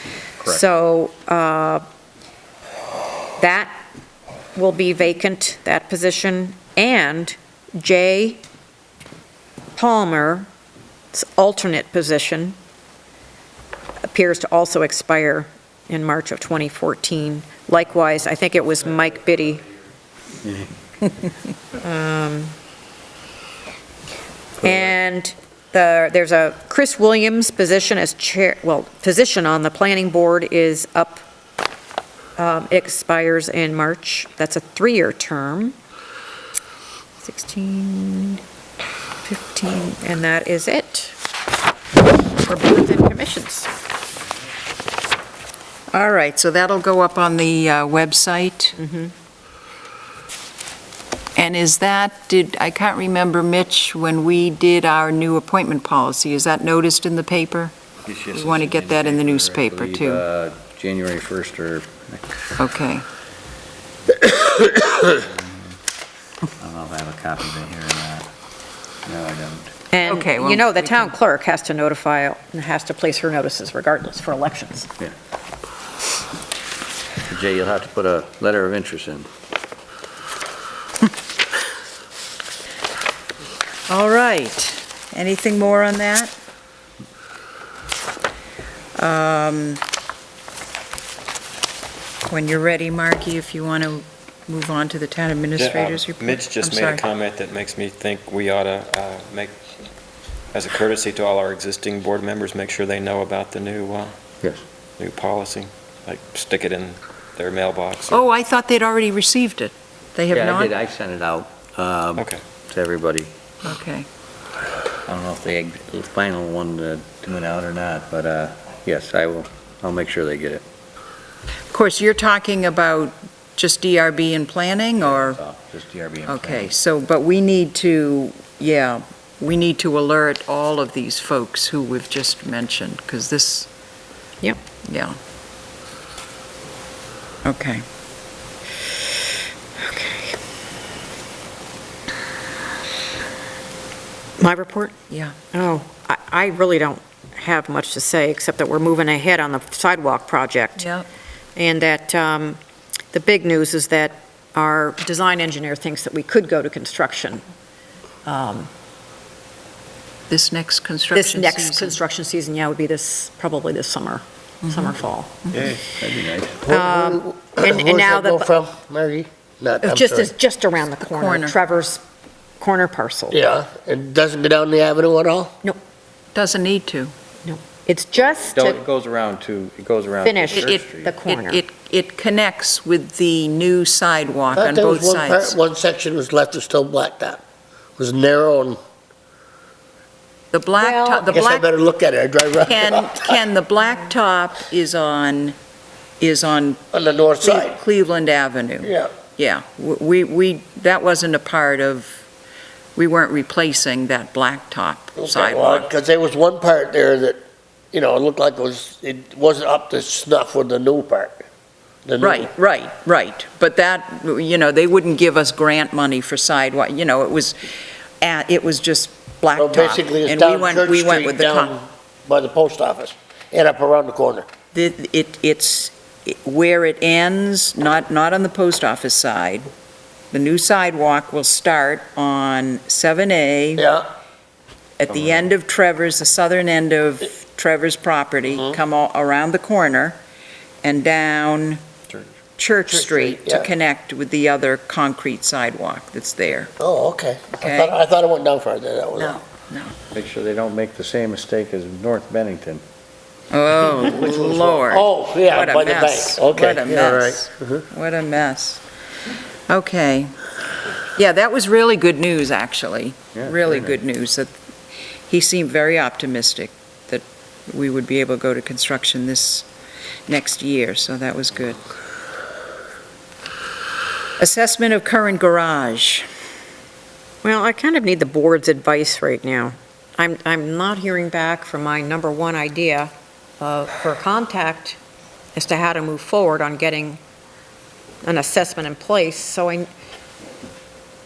Correct. So, uh, that will be vacant, that position, and Jay Palmer's alternate position appears to also expire in March of 2014. Likewise, I think it was Mike Biddy. Um, And the, there's a Chris Williams position as chair, well, position on the planning board is up, um, expires in March. That's a three-year term. 16, 15, and that is it for boards and commissions. All right, so that'll go up on the uh, website. And is that, did, I can't remember, Mitch, when we did our new appointment policy, is that noticed in the paper? Yes, yes, We wanna it's get that in the newspaper, I believe, too. uh, January 1st or, Okay, I don't know if I have a copy of it here or not. No, I don't. And, Okay, well, you know, the we town clerk has to notify, has to place her notices regardless for elections. Jay, you'll have to put a letter of interest in. all right. Anything more on that? Um, When you're ready, Marky, if you want to move on to the town Yeah, um, administrator's report. Mitch just I'm made a sorry. comment that makes me think we ought to uh, make, as a courtesy to all our existing board members, make sure they know about the new, uh, Yes. new policy, like stick it in their mailbox. or- Oh, I thought they'd already received it. They have Yeah, I not? did, I sent it out um, Okay. to everybody. Okay, I don't know if the ag- the final one uh, went out or not, but uh, yes, I will, I'll make sure they get it. of course, you're talking about just DRB and planning, or, So, Just DRB. and okay, so, but we need to, yeah, we need to alert all of these folks who we've just mentioned, because this. Yep. Yeah. Okay. Okay, My report? yeah, Oh, I, I really don't have much to say, except that we're moving ahead on the sidewalk project. yeah, And that, um, the big news is that our design engineer thinks that we could go to construction, um, this next construction this season. Mm-hmm. next construction season, yeah, would be this, probably this summer, summer, fall. planning. That'd be nice. Um, and- and Where's now that go the- from, Mary? Not, I'm Just, sorry. as- just around the corner, corner. Trevor's corner parcel. Yeah, it doesn't go down the avenue at all? Doesn't need to. It's just No, to It goes around to, it goes around. to Finish Church it- Street. the It- corner. It, it connects with the new sidewalk I thought on there both was one part, sides. one section was left was still blacked out. It was narrow and, The black, Well- to- the I guess I black better look at it, I drive right Ken, Ken, the black top is on, is on on the north Cle- side. Cleveland Avenue. Yeah, Yeah, we, we, that wasn't a part of, we weren't replacing that black top okay, well, sidewalk. because there was one part there that, you know, it looked like it was, it wasn't up to snuff with the new part. The new- Right, right, right. But that, you know, they wouldn't give us grant money for sidewalk, you know, it was, at- it was just black So top. basically, it's and we down went- Church we went with Street, the con- down by the post office, and up around the corner. The- It, it's where it ends, not, not on the post office side. The new sidewalk will start on 7A Yeah, at the end of Trevor's, the southern end of Trevor's property, come all around the corner and down Church. Church Street Street, to yeah. connect with the other concrete sidewalk that's there. oh, okay. I Okay. thought, I thought it went down further, that was all. No. Make sure they don't make the same mistake as North Bennington. Oh, Lord. Oh, yeah, What a by the bank, mess. okay. What a yeah, all mess. right. Mhm. What a mess. Okay. Yeah, that was really good news, actually. Yeah, Really very good news. That He seemed very optimistic that we would be able to go to construction this next year, so that was good. Assessment of current garage. Well, I kind of need the board's advice right now. I'm, I'm not hearing back from my number one idea uh, for contact as to how to move forward on getting an assessment in place, so I,